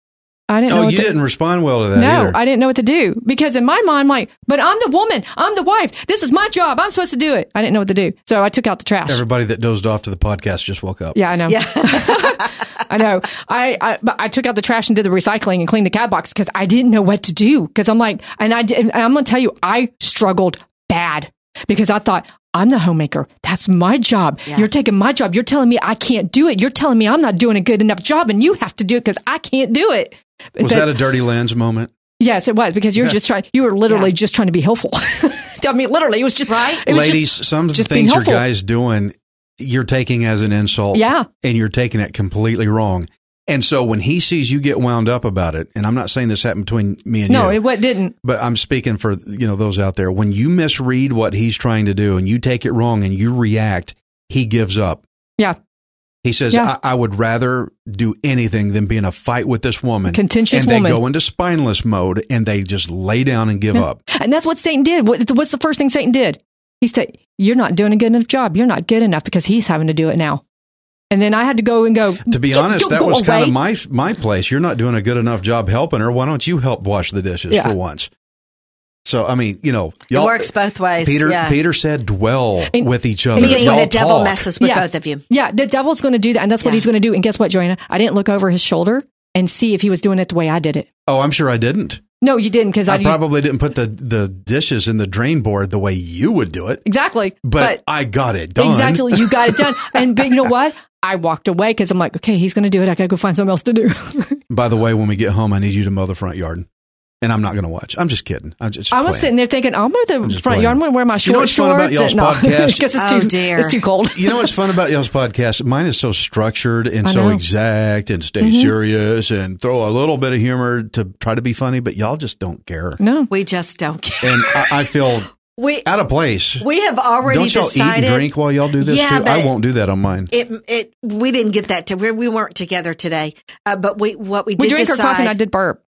I didn't know. Oh, what you to- didn't respond well to that No, either. I didn't know what to do because in my mind, I'm like, but I'm the woman, I'm the wife. This is my job. I'm supposed to do it. I didn't know what to do, so I took out the trash. Everybody that dozed off to the podcast just woke up. yeah, I know. Yeah. I know. I, I but I took out the trash and did the recycling and cleaned the cat box because I didn't know what to do. Because I'm like, and I did, and I'm gonna tell you, I struggled bad because I thought I'm the homemaker. That's my job. Yeah. You're taking my job. You're telling me I can't do it. You're telling me I'm not doing a good enough job, and you have to do it because I can't do it. Was that a dirty lens moment? yes, it was because you're just trying. You were literally just trying to be helpful. I mean, literally, it was just Right? It was just- ladies, some of the just being things your helpful. guys doing, you're taking as an insult. Yeah. And you're taking it completely wrong. And so when he sees you get wound up about it, and I'm not saying this happened between me and no, you, it what didn't. but I'm speaking for you know those out there. When you misread what he's trying to do and you take it wrong and you react, he gives up. Yeah, He says, Yeah. I, "I would rather do anything than be in a fight with this woman." Contentious and they woman. go into spineless mode and they just lay down and give up. And that's what Satan did. What, what's the first thing Satan did? He said, You're not doing a good enough job. You're not good enough because he's having to do it now. And then I had to go and go. To be "Go- honest, go- that go was kind away." of my my place. You're not doing a good enough job helping her. Why don't you help wash the dishes Yeah. for once? So I mean, you know, It y'all. works both ways. Peter yeah. Peter said, dwell And- with each other. Even Y'all the devil talk. messes with Yeah. both of you. Yeah, the devil's going to do that. And that's what Yeah. he's going to do. And guess what, Joanna? I didn't look over his shoulder and see if he was doing it the way I did it. Oh, I'm sure I didn't. No, you didn't because I, I, used- probably didn't put the the dishes in the drain board the way you would do it. Exactly. But, I got it but done. exactly. You got it done. and but you know what? I walked away because I'm like, okay, he's going to do it. I got to go find something else to do. By the way, when we get home, I need you to mow the front yard. and I'm not going to watch. I'm just kidding. I'm just. I was playing. sitting there thinking, I'm going to the just front yard. I'm playing. going to wear my short You know what's fun about shorts. y'all's podcast? because it's Oh, too dear. It's too cold. You know what's fun about y'all's podcast? Mine is so structured and I so know. Mm-hmm. exact and stay serious and throw a little bit of humor to try to be funny, but y'all just don't care. No, We just don't care. And I, I feel We out of place. we have already Don't y'all decided. eat and drink while y'all do this Yeah, too? I but- won't do that on mine. It it we didn't get that to where we weren't together today. Uh, but we what we we did drank our decide. coffee and I did burp.